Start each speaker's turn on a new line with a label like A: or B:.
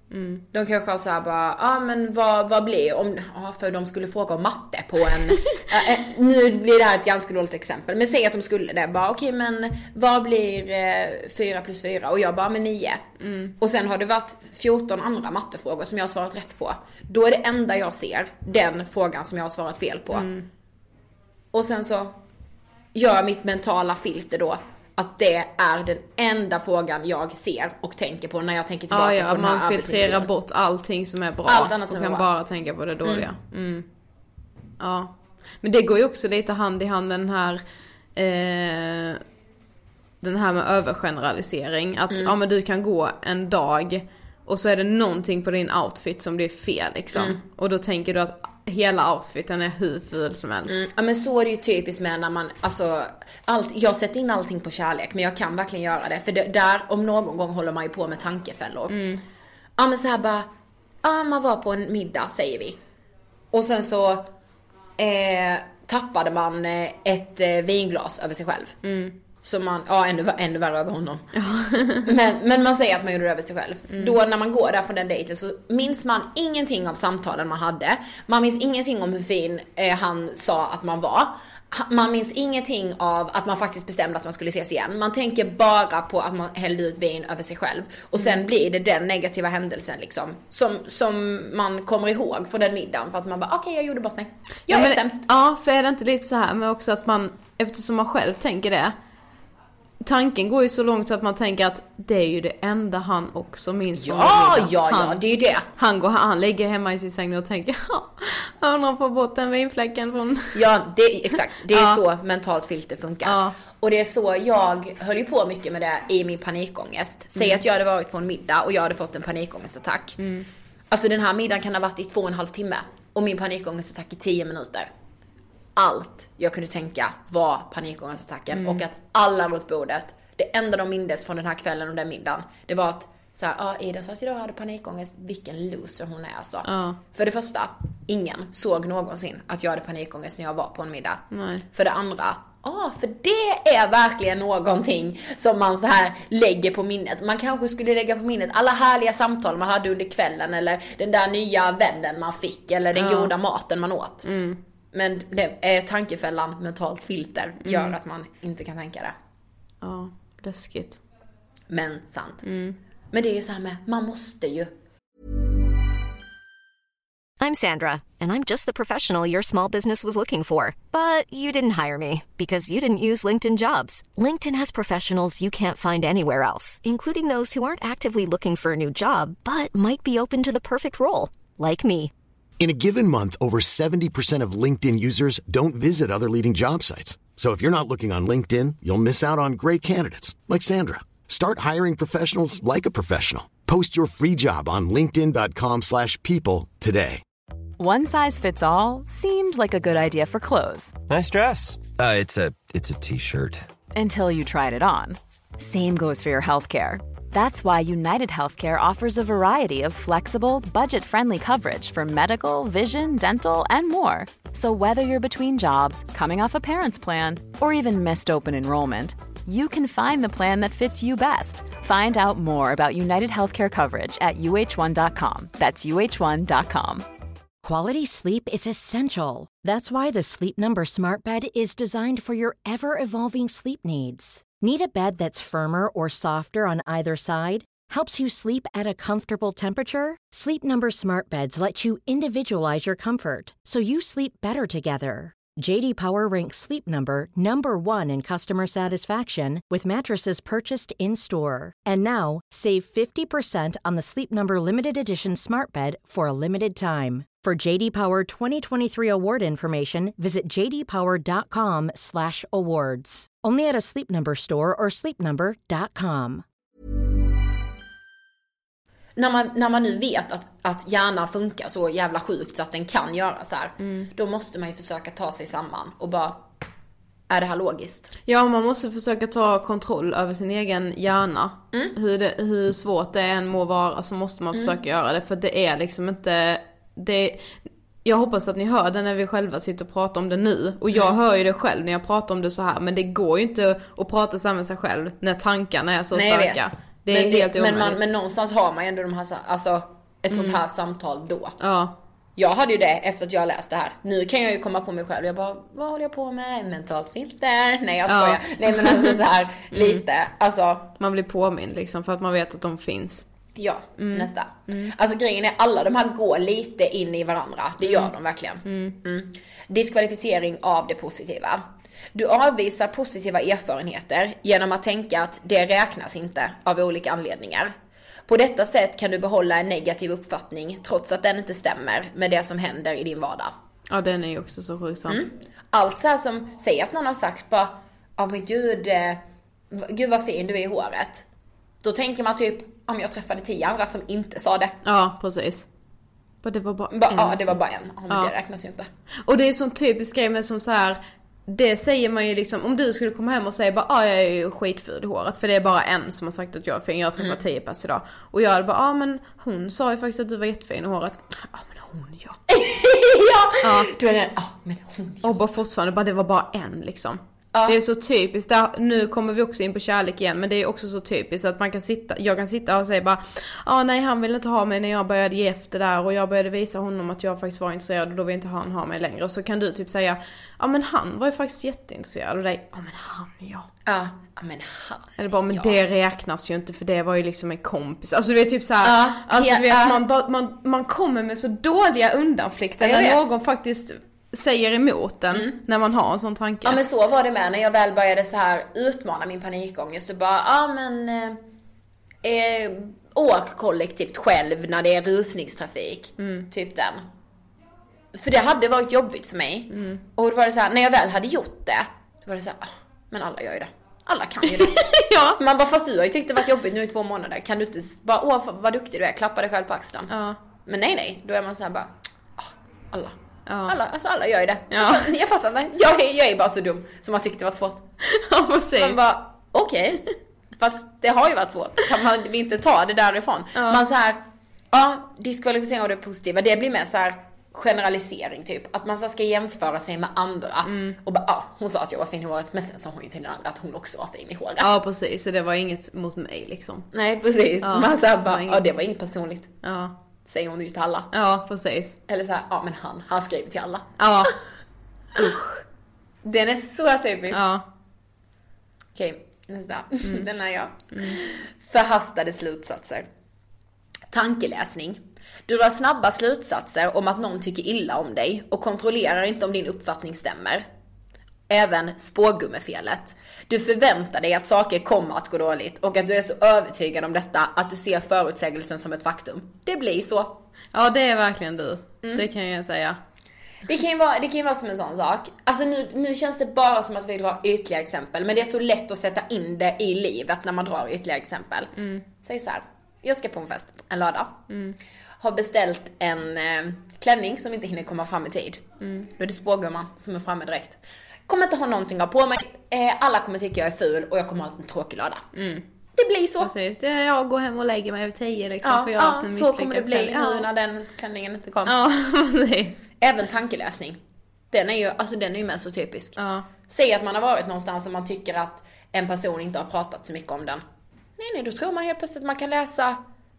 A: De kanske har såhär bara, ja ah, men vad, vad blir om, ja för de skulle fråga om matte på en, Ja, eh, nu blir det här ett ganska dåligt exempel, men säg att de skulle det, bara okej men vad blir eh, 4 plus 4? Och jag bara, men 9. Och sen har det varit 14 andra mattefrågor som jag har svarat rätt på. Då är det enda jag ser den frågan som jag har svarat fel på. Och sen så gör mitt mentala filter då att det är den enda frågan jag ser och tänker på när jag tänker
B: Ja,
A: tillbaka på
B: Ah, ja,
A: den här
B: man
A: arbetsintervjun.
B: filtrerar bort allting som är bra
A: Allt annat som
B: och
A: är
B: kan
A: bra.
B: bara tänka på det dåliga. Mm. Ja. Men det går ju också lite hand i hand med den här eh, den här med övergeneralisering.
A: Mm.
B: Att ja, men du kan gå en dag och så är det någonting på din outfit som blir fel liksom.
A: Mm.
B: Och då tänker du att hela outfiten är hur ful som helst.
A: Ja men så är det ju typiskt med när man, alltså, allt, jag sätter in allting på kärlek men jag kan verkligen göra det. För det, där, om någon gång håller man ju på med tankefällor.
B: Mm.
A: Ja men så här bara, ja man var på en middag säger vi. Och sen så
B: Mm.
A: eh, tappade man eh, ett eh, vinglas över sig själv. Så man, ja ännu, vär- ännu värre över honom. men, men man säger att man gjorde det över sig själv. Då när man går där från den dejten så minns man ingenting av samtalen man hade. Man minns ingenting om hur fin eh, han sa att man var. Ha- Man minns ingenting av att man faktiskt bestämde att man skulle ses igen. Man tänker bara på att man hällde ut vin över sig själv. Och sen blir det den negativa händelsen liksom. Som, som man kommer ihåg från den middagen. För att man bara, okej jag gjorde bort mig. Jag är
B: men,
A: sämst.
B: Ja, för är det inte lite så här men också att man, eftersom man själv tänker det. Tanken går ju så långt så att man tänker att det är ju det enda han också minns från
A: Ja,
B: den
A: ja,
B: middagen.
A: ja,
B: han,
A: det är ju det.
B: han går, han ligger hemma i sin säng nu och tänker ja, jag undrar om jag får bort den vinfläcken från...
A: Ja, det, exakt. Det är
B: Ja.
A: så mentalt filter funkar.
B: Ja.
A: Och det är så jag höll ju på mycket med det i min panikångest. Säg
B: Mm.
A: att jag hade varit på en middag och jag hade fått en panikångestattack. Alltså den här middagen kan ha varit i två och en halv timme. Och min panikångestattack i tio minuter. Allt jag kunde tänka var panikångestattacken
B: Mm.
A: och att alla runt bordet, det enda de mindes från den här kvällen och den middagen, det var att så här, ah, Ida satt idag och hade panikångest, vilken loser hon är alltså.
B: Ja.
A: För det första, ingen såg någonsin att jag hade panikångest när jag var på en middag.
B: Nej.
A: För det andra, ja för det är verkligen någonting som man så här lägger på minnet. Man kanske skulle lägga på minnet alla härliga samtal man hade under kvällen eller den där nya vännen man fick eller den goda maten man åt. Men det är tankefällan, mentalt filter,
B: Mm.
A: gör att man inte kan tänka det.
B: Ja, läskigt.
A: Men sant.
B: Mm.
A: Men det är ju så här med, man måste ju.
C: I'm Sandra, and I'm just the professional your small business was looking for. But you didn't hire me because you didn't use LinkedIn jobs. LinkedIn has professionals you can't find anywhere else, including those who aren't actively looking for a new job but might be open to the perfect role, like me.
D: In a given month, over 70% of LinkedIn users don't visit other leading job sites. So if you're not looking on LinkedIn, you'll miss out on great candidates like Sandra. Start hiring professionals like a professional. Post your free job on linkedin.com/people slash people today.
E: One size fits all seemed like a good idea for clothes
F: Nice dress. Uh, it's a it's a t-shirt.
E: until you tried it on. Same goes for your healthcare. That's why United Healthcare offers a variety of flexible, budget friendly coverage for medical, vision, dental, and more. So, whether you're between jobs, coming off a parent's plan, or even missed open enrollment, you can find the plan that fits you best. Find out more about United Healthcare coverage at uh1.com. That's uh1.com.
G: Quality sleep is essential. That's why the Sleep Number Smart Bed is designed for your ever evolving sleep needs. Need a bed that's firmer or softer on either side? Helps you sleep at a comfortable temperature? Sleep Number Smart Beds let you individualize your comfort so you sleep better together. JD Power ranks Sleep Number number 1 in customer satisfaction with mattresses purchased in-store. And now, save 50% on the Sleep Number limited edition Smart Bed for a limited time. For JD Power 2023 award information, visit jdpower.com/awards. Only at a Sleep Number store or sleepnumber.com.
A: När man, när man nu vet att, att hjärnan funkar så jävla sjukt så att den kan göra så här.
B: Mm.
A: Då måste man ju försöka ta sig samman och bara, är det här logiskt?
B: Ja, man måste försöka ta kontroll över sin egen hjärna.
A: Mm.
B: Hur, det, hur svårt det än må vara så måste man försöka göra det. För det är liksom inte... Det, jag hoppas att ni hör det när vi själva sitter och pratar om det nu. Och jag
A: Mm.
B: hör ju det själv när jag pratar om det så här. Men det går ju inte att prata så här med sig själv när tankarna är så starka. Det är
A: men,
B: helt
A: det, men,
B: omöjligt. Mm.
A: man, men någonstans har man ju ändå de här, sa- alltså, ett sånt här samtal då.
B: Ja.
A: Jag hade ju det efter att jag läst det här. Nu kan jag ju komma på mig själv. Jag bara, vad håller jag på med? Mentalt filter? Nej jag
B: Ja.
A: skojar. Nej men alltså så här lite. Alltså
B: Man blir påmind liksom för att man vet att de finns.
A: ja, nästa. Alltså grejen är alla de här går lite in i varandra. Det gör de verkligen. Mm. Diskvalificering av det positiva. Du avvisar positiva erfarenheter genom att tänka att det räknas inte av olika anledningar. På detta sätt kan du behålla en negativ uppfattning trots att den inte stämmer med det som händer i din vardag.
B: Ja, den är ju också så sjuk sann.
A: Mm. Allt så här som, säg att någon har sagt bara, ja men gud, eh, v- gud vad fin du är i håret. Då tänker man typ, ja men jag träffade tio andra som inte sa det.
B: Ja, precis. Bara, Det var bara
A: Bara,
B: en
A: ja det
B: som-
A: var bara en, ja men
B: Mm, Ja.
A: det räknas ju inte.
B: Och det är en sån typisk grej men som så här. Det säger man ju liksom, om du skulle komma hem och säga bara ah, jag är ju skitful i håret för det är bara en som har sagt att jag är fin, jag har träffat tio pers idag. Och jag hade bara ah, men hon sa ju faktiskt att du var jättefin i håret. ah, men hon ja.
A: ja! Du är den, ja men hon.
B: Och bara fortfarande bara det var bara en liksom. Det är så typiskt, där, nu kommer vi också in på kärlek igen men det är också så typiskt att man kan sitta, jag kan sitta och säga bara ah, nej han ville inte ha mig när jag började ge efter där och jag började visa honom att jag faktiskt var intresserad och då vill inte han ha mig längre. Och så kan du typ säga ja ah, men han var ju faktiskt jätteintresserad och dig, ja ah, men han ja.
A: Ja, ah, men han.
B: Eller bara men det räknas ju inte för det var ju liksom en kompis. Alltså du vet typ såhär, alltså, du vet, man, bara- man, man kommer med så dåliga undanflykter
A: Ja, jag
B: när
A: vet. Mm.
B: någon faktiskt säger emot den när man har en sån tanke.
A: Ja men så var det med när jag väl började så här utmana min panikångest och bara, ja ah, men eh, eh, åk kollektivt själv när det är rusningstrafik.
B: Mm.
A: Typ den. För det hade varit jobbigt för mig.
B: Mm.
A: Och då var det så här, när jag väl hade gjort det, då var det så här, "Ah, men alla gör ju det. Alla kan ju det.
B: ja.
A: Man bara, fast du har ju tyckt det varit jobbigt nu i två månader, kan du inte s- bara, åh f- vad duktig du är, klappa dig själv på axeln.
B: Ja.
A: Men nej nej, då är man så här bara, "Ah, alla.
B: Ja.
A: Alla, alltså alla gör ju det.
B: Ja.
A: Jag fattar inte. Jag, är- jag är bara så dum som har tyckt det var svårt.
B: Ja, precis.
A: Man bara, okej. Fast det har ju varit svårt. Kan man vi inte ta det därifrån?
B: Ja.
A: Man så här, ja, diskvalificering av det positiva, det blir mer så här generalisering typ. Att man så här ska jämföra sig med andra.
B: Mm.
A: Och bara, ja, hon sa att jag var fin i håret, men sen sa hon ju till den andra att hon också var fin i håret.
B: Ja precis, så det var inget mot mig liksom.
A: Nej precis.
B: Ja,
A: Man såhär
B: det var
A: bara,
B: inget.
A: ja det var inget personligt.
B: Ja,
A: Säger hon ju till alla.
B: ja precis.
A: Eller såhär, ja men han, han skrev till alla.
B: Ja,
A: Den är så typisk.
B: ja. Mm.
A: Okej, nästa. Den är jag. Förhastade slutsatser. Tankeläsning. Du drar snabba slutsatser om att någon tycker illa om dig och kontrollerar inte om din uppfattning stämmer. Även spårgummefelet. Du förväntar dig att saker kommer att gå dåligt och att du är så övertygad om detta att du ser förutsägelsen som ett faktum. Det blir så.
B: Ja det är verkligen du.
A: Mm.
B: Det kan jag säga.
A: Det kan ju vara, det kan ju vara som en sån sak. Alltså nu, nu känns det bara som att vi drar ytliga exempel, men det är så lätt att sätta in det i livet när man drar ytliga exempel.
B: Mm.
A: Säg så här. jag ska på en fest en lördag. Har beställt en eh, klänning som inte hinner komma fram i tid.
B: Mm.
A: Då är det spågumman som är framme direkt. Kommer inte ha någonting att ha på mig, eh, alla kommer tycka jag är ful och jag kommer ha en tråkig lördag.
B: Mm.
A: Det blir så.
B: Precis, det är jag går hem och lägger mig vid tio liksom
A: Ja,
B: för jag har haft
A: ja,
B: en
A: så kommer det
B: misslyckad
A: bli
B: kväll.
A: nu
B: Ja.
A: när den klänningen inte kom.
B: ja precis.
A: Även tankeläsning. Den är ju, alltså den är ju med så typisk.
B: Ja.
A: Säg att man har varit någonstans och man tycker att en person inte har pratat så mycket om den. Nej, nej, då tror man helt plötsligt att man kan läsa